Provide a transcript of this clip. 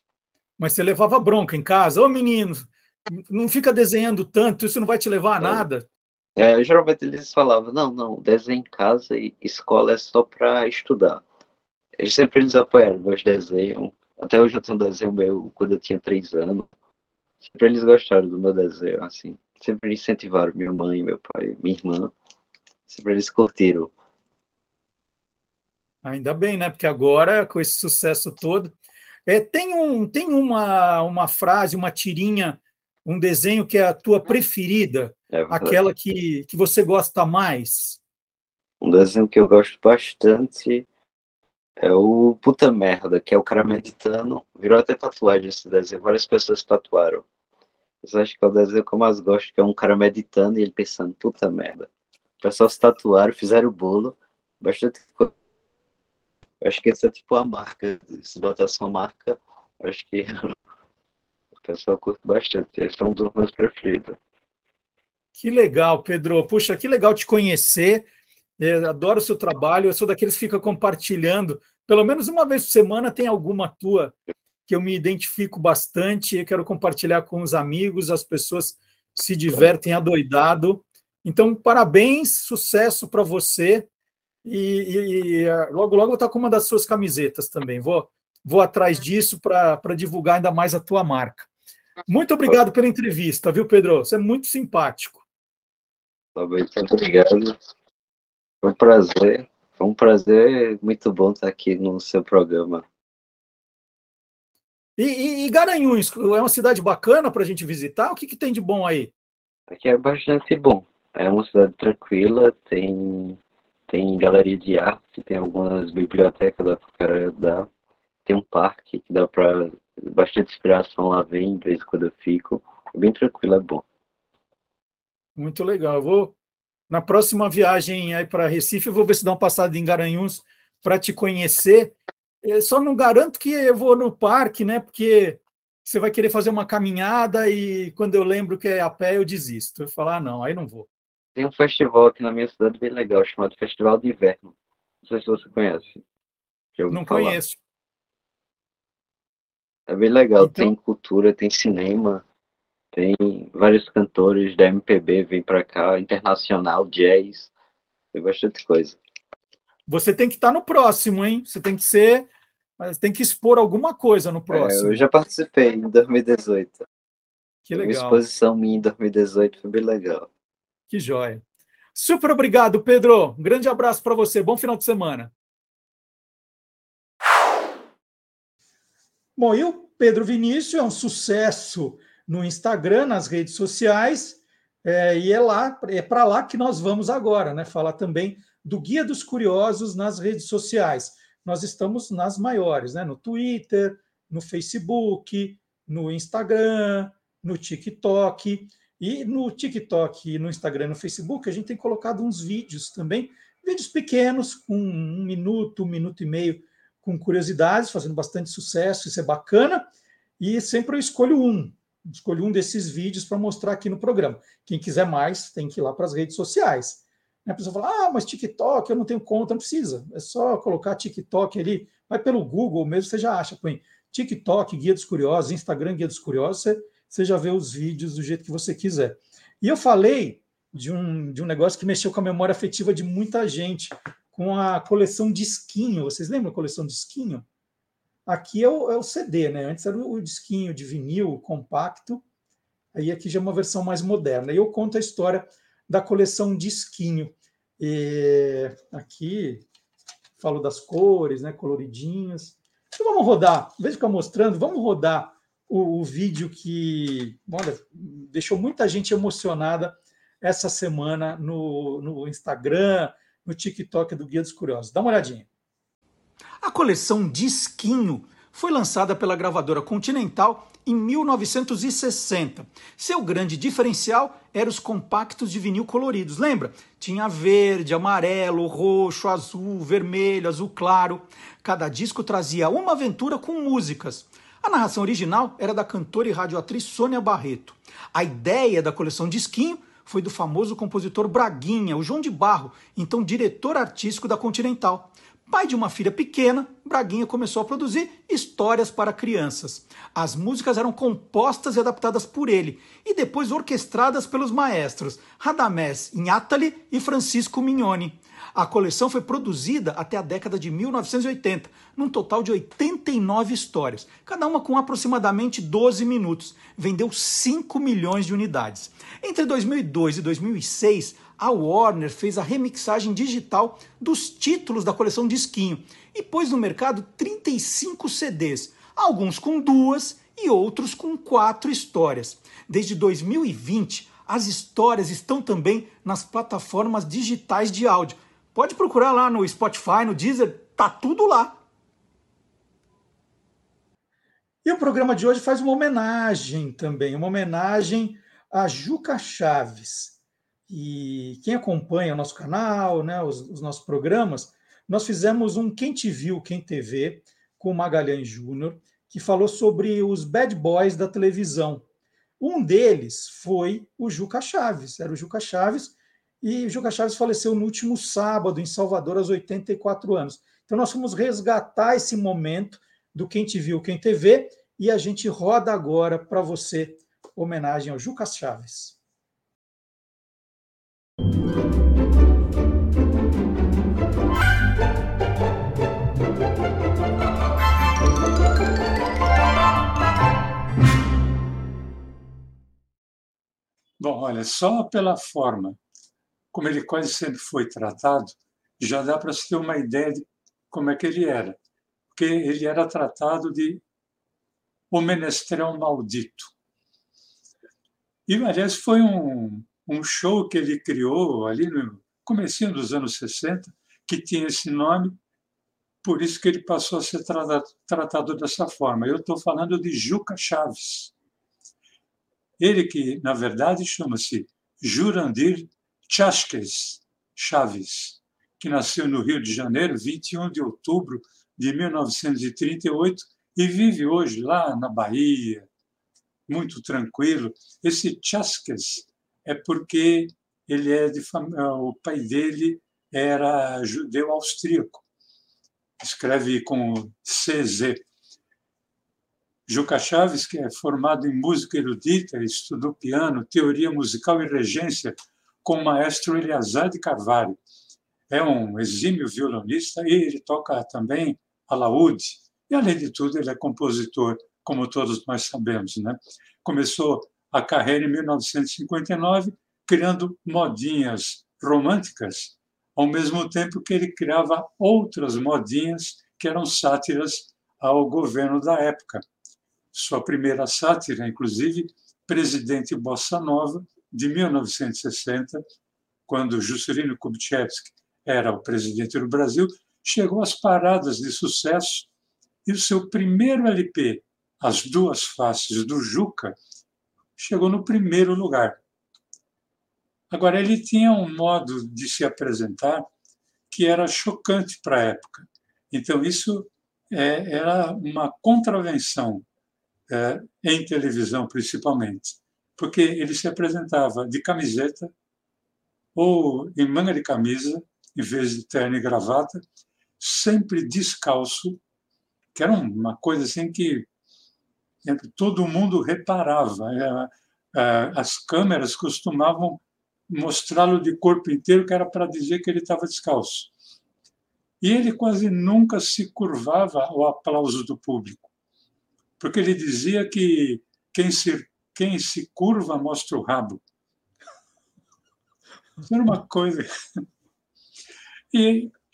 Mas você levava bronca em casa? Ô menino, não fica desenhando tanto, isso não vai te levar a nada. É, geralmente eles falavam, não, não, desenho em casa e escola é só para estudar. Eles sempre eles apoiaram meus desenhos. Até hoje eu tenho um desenho meu quando eu tinha três anos. Sempre eles gostaram do meu desenho, assim. Sempre incentivaram minha mãe, meu pai, minha irmã. Sempre eles curtiram. Ainda bem, né? Porque agora, com esse sucesso todo. É, tem um, tem uma, uma frase, uma tirinha um desenho que é a tua preferida, é aquela que, que você gosta mais? Um desenho que eu gosto bastante é o Puta Merda, que é o cara meditando. Virou até tatuagem esse desenho, várias pessoas tatuaram. Eu acho que é o desenho que eu mais gosto, que é um cara meditando e ele pensando, puta merda. O pessoal se tatuaram, fizeram o bolo, bastante coisa. Acho que essa é tipo a marca, se botasse uma marca, acho que pessoal curte bastante. Eles são um dos meus preferidos. Que legal, Pedro. Puxa, que legal te conhecer. Eu adoro o seu trabalho. Eu sou daqueles que fica compartilhando. Pelo menos uma vez por semana tem alguma tua que eu me identifico bastante. Eu quero compartilhar com os amigos. As pessoas se divertem adoidado. Então, parabéns, sucesso para você. E, e, e, logo, logo eu vou estar com uma das suas camisetas também. Vou, vou atrás disso para divulgar ainda mais a tua marca. Muito obrigado pela entrevista, viu, Pedro? Você é muito simpático. Muito obrigado. Foi um prazer. Foi um prazer muito bom estar aqui no seu programa. E, e, e Garanhuns, é uma cidade bacana para a gente visitar? O que, que tem de bom aí? Aqui é bastante bom. É uma cidade tranquila, tem, tem galeria de arte, tem algumas bibliotecas lá para dar, tem um parque que dá para bastante inspiração lá vem, de vez em quando eu fico. É bem tranquilo, é bom. Muito legal. Eu vou, na próxima viagem aí para Recife, eu vou ver se dá uma passada em Garanhuns para te conhecer. Eu só não garanto que eu vou no parque, né? Porque você vai querer fazer uma caminhada e quando eu lembro que é a pé, eu desisto. Eu falo, ah, não, aí não vou. Tem um festival aqui na minha cidade bem legal, chamado Festival de Inverno. Não sei se você conhece. Não falar. conheço. É bem legal, então... tem cultura, tem cinema, tem vários cantores da MPB vêm para cá, internacional, jazz, tem bastante coisa. Você tem que estar tá no próximo, hein? Você tem que ser, mas tem que expor alguma coisa no próximo. É, eu já participei em 2018. Que legal. Uma exposição minha em 2018 foi bem legal. Que joia. Super obrigado, Pedro. Um grande abraço para você. Bom final de semana. Bom, e o Pedro Vinícius é um sucesso no Instagram, nas redes sociais, é, e é lá, é para lá que nós vamos agora, né? Falar também do Guia dos Curiosos nas redes sociais. Nós estamos nas maiores, né? No Twitter, no Facebook, no Instagram, no TikTok. E no TikTok, no Instagram, no Facebook, a gente tem colocado uns vídeos também, vídeos pequenos, com um minuto, um minuto e meio com curiosidades, fazendo bastante sucesso, isso é bacana. E sempre eu escolho um, escolho um desses vídeos para mostrar aqui no programa. Quem quiser mais, tem que ir lá para as redes sociais. A pessoa fala, ah, mas TikTok, eu não tenho conta, não precisa. É só colocar TikTok ali, vai pelo Google mesmo, você já acha. Põe TikTok, Guia dos Curiosos, Instagram, Guia dos Curiosos, você, você já vê os vídeos do jeito que você quiser. E eu falei de um, de um negócio que mexeu com a memória afetiva de muita gente, com a coleção disquinho. Vocês lembram a coleção disquinho? Aqui é o, é o CD, né? Antes era o disquinho de vinil compacto, aí aqui já é uma versão mais moderna. E eu conto a história da coleção disquinho. E aqui falo das cores, né? Coloridinhas. Então vamos rodar, em vez de ficar mostrando, vamos rodar o, o vídeo que olha, deixou muita gente emocionada essa semana no, no Instagram, no TikTok do Guia dos Curiosos. Dá uma olhadinha. A coleção Disquinho foi lançada pela gravadora Continental em 1960. Seu grande diferencial eram os compactos de vinil coloridos. Lembra? Tinha verde, amarelo, roxo, azul, vermelho, azul claro. Cada disco trazia uma aventura com músicas. A narração original era da cantora e radioatriz Sônia Barreto. A ideia da coleção Disquinho foi do famoso compositor Braguinha, o João de Barro, então diretor artístico da Continental. Pai de uma filha pequena, Braguinha começou a produzir histórias para crianças. As músicas eram compostas e adaptadas por ele e depois orquestradas pelos maestros Radamés Inhatali e Francisco Mignoni. A coleção foi produzida até a década de 1980, num total de 89 histórias, cada uma com aproximadamente 12 minutos. Vendeu 5 milhões de unidades. Entre 2002 e 2006, a Warner fez a remixagem digital dos títulos da coleção Disquinho e pôs no mercado 35 CDs, alguns com duas e outros com quatro histórias. Desde 2020, as histórias estão também nas plataformas digitais de áudio. Pode procurar lá no Spotify, no Deezer, tá tudo lá. E o programa de hoje faz uma homenagem também, uma homenagem a Juca Chaves. E quem acompanha o nosso canal, né, os, os nossos programas, nós fizemos um Quem Te Viu, Quem TV, com o Magalhães Júnior, que falou sobre os bad boys da televisão. Um deles foi o Juca Chaves, era o Juca Chaves, e o Juca Chaves faleceu no último sábado, em Salvador, aos 84 anos. Então, nós fomos resgatar esse momento do Quem Te Viu, Quem TV, e a gente roda agora para você homenagem ao Juca Chaves. Bom, olha, só pela forma como ele quase sempre foi tratado, já dá para se ter uma ideia de como é que ele era. Porque ele era tratado de o maldito. E, aliás, foi um, um show que ele criou ali no começo dos anos 60, que tinha esse nome, por isso que ele passou a ser tratado, tratado dessa forma. Eu estou falando de Juca Chaves. Ele que, na verdade, chama-se Jurandir Chasques Chaves, que nasceu no Rio de Janeiro, 21 de outubro de 1938, e vive hoje lá na Bahia, muito tranquilo. Esse Chasques é porque ele é de o pai dele era judeu austríaco. Escreve com CZ. Juca Chaves, que é formado em música erudita, estudou piano, teoria musical e regência com o maestro Eleazar de Carvalho. É um exímio violonista e ele toca também alaúde. E, além de tudo, ele é compositor, como todos nós sabemos. Né? Começou a carreira em 1959, criando modinhas românticas, ao mesmo tempo que ele criava outras modinhas que eram sátiras ao governo da época. Sua primeira sátira, inclusive, Presidente Bossa Nova, de 1960, quando Juscelino Kubitschek era o presidente do Brasil, chegou às paradas de sucesso e o seu primeiro LP, As Duas Faces do Juca, chegou no primeiro lugar. Agora, ele tinha um modo de se apresentar que era chocante para a época. Então, isso é, era uma contravenção é, em televisão, principalmente, porque ele se apresentava de camiseta ou em manga de camisa, em vez de terno e gravata, sempre descalço, que era uma coisa assim que todo mundo reparava. É, é, as câmeras costumavam mostrá-lo de corpo inteiro, que era para dizer que ele estava descalço. E ele quase nunca se curvava ao aplauso do público, porque ele dizia que quem se, quem se curva mostra o rabo. Era uma coisa. E